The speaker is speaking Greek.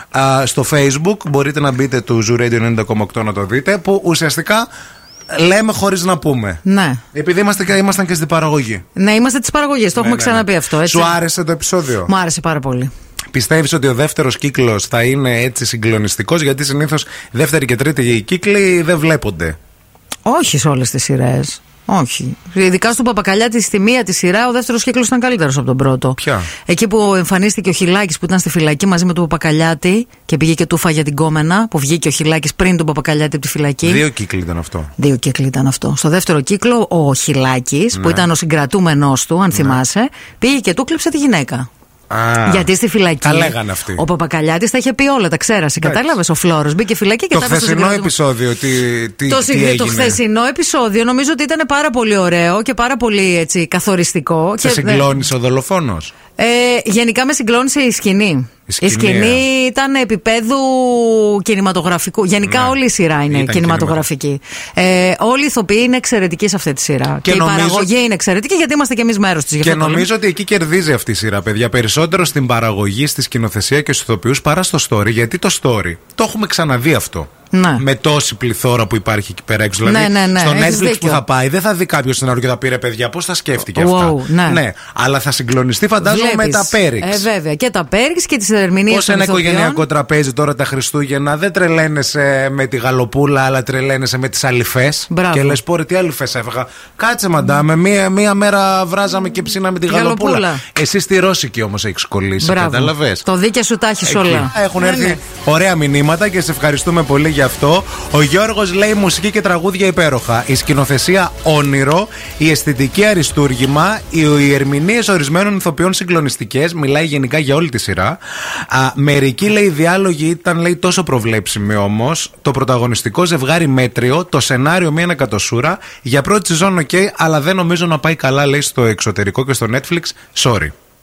α, στο Facebook. Μπορείτε να μπείτε του Zoo Radio 90,8 να το δείτε. Που ουσιαστικά λέμε χωρί να πούμε. Ναι. Επειδή είμαστε και, ήμασταν και στην παραγωγή. Ναι, είμαστε τη παραγωγή. Το έχουμε Ναι, ναι, ναι. ξαναπεί αυτό, έτσι. Σου άρεσε το επεισόδιο. Μου άρεσε πάρα πολύ. Πιστεύει ότι ο δεύτερο κύκλο θα είναι έτσι συγκλονιστικό, γιατί συνήθω δεύτερη και τρίτη κύκλοι δεν βλέπονται. Όχι σε όλε τι σειρέ. Όχι. Ειδικά στον Παπακαλιά τη, στη μία τη σειρά, ο δεύτερο κύκλο ήταν καλύτερο από τον πρώτο. Ποια? Εκεί που εμφανίστηκε ο Χιλάκη που ήταν στη φυλακή μαζί με τον Παπακαλιάτη και πήγε και τούφα για την κόμενα, που βγήκε ο Χιλάκη πριν τον Παπακαλιάτη από τη φυλακή. Δύο κύκλοι ήταν αυτό. Δύο κύκλοι ήταν αυτό. Στο δεύτερο κύκλο, ο Χιλάκη, Ναι. που ήταν ο συγκρατούμενό του, αν θυμάσαι, πήγε και του κλέψε τη γυναίκα. Α, Γιατί στη φυλακή. Τα λέγανε αυτοί. Ο Παπακαλιάτη τα είχε πει όλα, τα ξέρασε. Εντάξει. Κατάλαβε ο Φλόρο. Μπήκε φυλακή και το τα έπεσε στο χθεσινό συγκράτημα. επεισόδιο, τι, τι, Το, τι συγγνώμη, το έγινε. χθεσινό επεισόδιο νομίζω ότι ήταν πάρα πολύ ωραίο και πάρα πολύ έτσι, καθοριστικό. Σε και δε- συγκλώνησε ο δολοφόνο. Ε, γενικά με συγκλώνησε η σκηνή. Η σκηνή, ε. ήταν επίπεδου κινηματογραφικού. Γενικά Ναι. όλη η σειρά είναι Ήταν κινηματογραφική. Ε, όλοι οι ηθοποιοί είναι εξαιρετικοί σε αυτή τη σειρά. Και Και, νομίζω- η παραγωγή είναι εξαιρετική γιατί είμαστε κι εμεί μέρο τη. Και νομίζω ότι εκεί κερδίζει αυτή η σειρά, παιδιά. Περισσότερο στην παραγωγή, στη σκηνοθεσία και στου ηθοποιού παρά στο story. Γιατί το story το έχουμε ξαναδεί αυτό. Ναι. Με τόση πληθώρα που υπάρχει εκεί πέρα έξω. Ναι, Δηλαδή, ναι, ναι, στο έχεις Netflix που δίκιο. θα πάει, δεν θα δει κάποιο σενάριο και θα πει ρε παιδιά, πώ θα σκέφτηκε Wow, αυτά. ναι. Αλλά θα συγκλονιστεί, φαντάζομαι, με τα Ε, πέριξ. βέβαια. Και τα πέριξ και τι ερμηνείε Πώ ένα οικογενειακό τραπέζι τώρα τα Χριστούγεννα δεν τρελαίνεσαι με τη γαλοπούλα, αλλά τρελαίνεσαι με τι αλυφέ. Μπράβο. Και λε, πόρε, τι αλυφέ έφαγα. Κάτσε, μαντάμε, μία, μία μέρα βράζαμε και ψήναμε τη γαλοπούλα. Γαλοπούλα. Εσύ στη Ρώσικη όμω έχει κολλήσει, κατάλαβε. Το δίκαιο σου τα έχεις όλα. Έχουν Ναι, έρθει ναι. ωραία μηνύματα και σε ευχαριστούμε πολύ για αυτό. Ο Γιώργο λέει μουσική και τραγούδια υπέροχα. Η σκηνοθεσία όνειρο, η αισθητική αριστούργημα, οι, οι ερμηνείε ορισμένων ηθοποιών συγκλονιστικέ. Μιλάει γενικά για όλη τη σειρά. Α, μερικοί λέει διάλογοι ήταν λέει τόσο προβλέψιμοι όμω. Το πρωταγωνιστικό ζευγάρι μέτριο, το σενάριο μία ανακατοσούρα. Για πρώτη σεζόν, οκ, αλλά δεν νομίζω να πάει καλά λέει στο εξωτερικό και στο Netflix. Sorry.